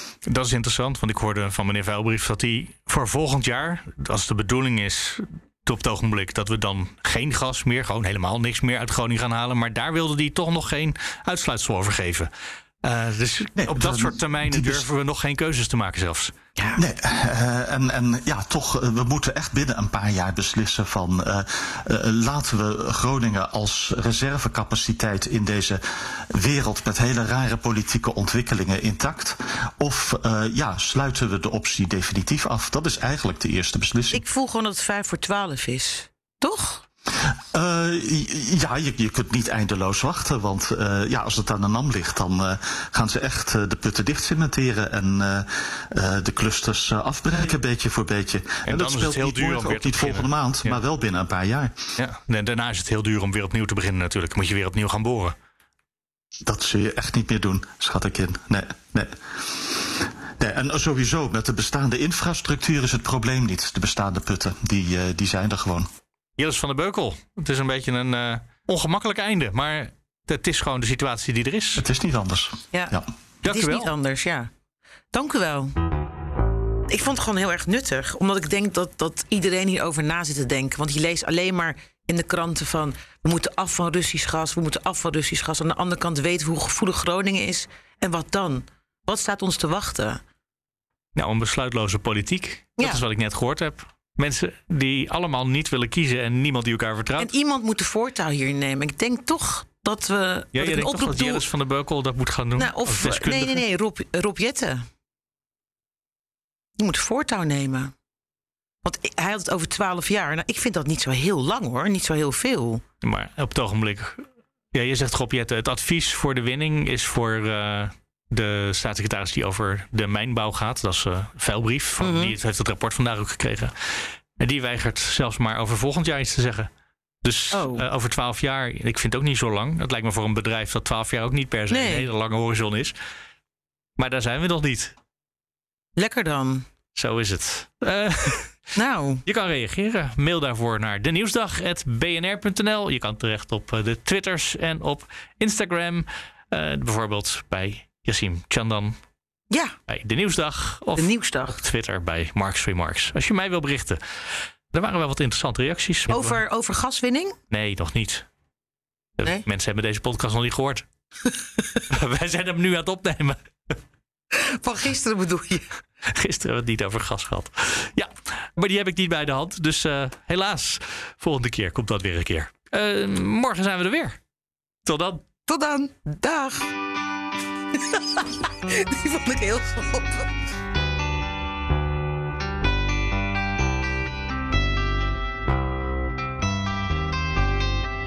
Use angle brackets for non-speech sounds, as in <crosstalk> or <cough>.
Dat is interessant, want ik hoorde van meneer Vuilbrief dat hij voor volgend jaar, als de bedoeling is op het ogenblik dat we dan geen gas meer, gewoon helemaal niks meer uit Groningen gaan halen, maar daar wilde hij toch nog geen uitsluitsel over geven. Eh, dus Nee, op dat de- soort termijnen bes- durven we nog geen keuzes te maken zelfs. Nee, eh, en, en ja, toch, eh, we moeten echt binnen een paar jaar beslissen van eh, eh, laten we Groningen als reservecapaciteit in deze wereld met hele rare politieke ontwikkelingen intact. Of eh, ja, sluiten we de optie definitief af? Dat is eigenlijk de eerste beslissing. Ik voel gewoon dat het vijf voor twaalf is. Toch? Eh, ja, je, je kunt niet eindeloos wachten. Want eh, ja, als het aan de NAM ligt, dan eh, gaan ze echt de putten dicht cementeren en de clusters afbreken, beetje voor beetje. En, dat speelt heel niet duur morgen, ook niet volgende maand, Ja. maar wel binnen een paar jaar. Ja. En daarna is het heel duur om weer opnieuw te beginnen natuurlijk. Moet je weer opnieuw gaan boren. Dat zul je echt niet meer doen, schat ik in. Nee, nee. Nee, en sowieso, met de bestaande infrastructuur is het probleem niet. De bestaande putten, die, die zijn er gewoon. Jillis van der Beukel, het is een beetje een eh, ongemakkelijk einde, maar het is gewoon de situatie die er is. Het is niet anders. Ja. Ja. Dank het u is wel. niet anders, ja. Dank u wel. Ik vond het gewoon heel erg nuttig. Omdat ik denk dat, dat iedereen hierover na zit te denken. Want je leest alleen maar in de kranten van... we moeten af van Russisch gas, we moeten af van Russisch gas. Aan de andere kant weten we hoe gevoelig Groningen is. En wat dan? Wat staat ons te wachten? Nou, een besluitloze politiek. Dat Ja. is wat ik net gehoord heb. Mensen die allemaal niet willen kiezen en niemand die elkaar vertrouwt. En iemand moet de voortouw hier nemen. Ik denk toch dat we... ja, dat een oproep dat van der Beukel dat moet gaan doen? Nou, of, nee, nee, nee, Rob, Rob Jetten. Die moet voortouw nemen. Want hij had het over twaalf jaar. Nou, ik vind dat niet zo heel lang hoor, niet zo heel veel. Maar op het ogenblik... Ja, je zegt Rob Jetten, het advies voor de winning is voor eh, de staatssecretaris die over de mijnbouw gaat. Dat is eh vuilbrief. Van, Mhm. Die heeft het rapport vandaag ook gekregen. En die weigert zelfs maar over volgend jaar iets te zeggen. Dus Oh. eh, over twaalf jaar, ik vind het ook niet zo lang. Het lijkt me voor een bedrijf dat twaalf jaar ook niet per se Nee. een hele lange horizon is. Maar daar zijn we nog niet. Lekker dan. Zo is het. Eh, <laughs> Nou, je kan reageren. Mail daarvoor naar denieuwsdag.bnr.nl. Je kan terecht op de Twitters en op Instagram. Bijvoorbeeld bij Yassim Chandan ja, bij De Nieuwsdag. Of de nieuwsdag. Twitter bij Marks Remarks. Als je mij wil berichten. Er waren wel wat interessante reacties. Over, over gaswinning? Nee, nog niet. Nee? Mensen hebben deze podcast nog niet gehoord. <laughs> Wij zijn hem nu aan het opnemen. Van gisteren bedoel je? Gisteren hebben we het niet over gas gehad. Ja, maar die heb ik niet bij de hand. Dus eh, helaas, volgende keer komt dat weer een keer. Eh, morgen zijn we er weer. Tot dan. Tot dan. Dag. <laughs> Die vond ik heel grappig.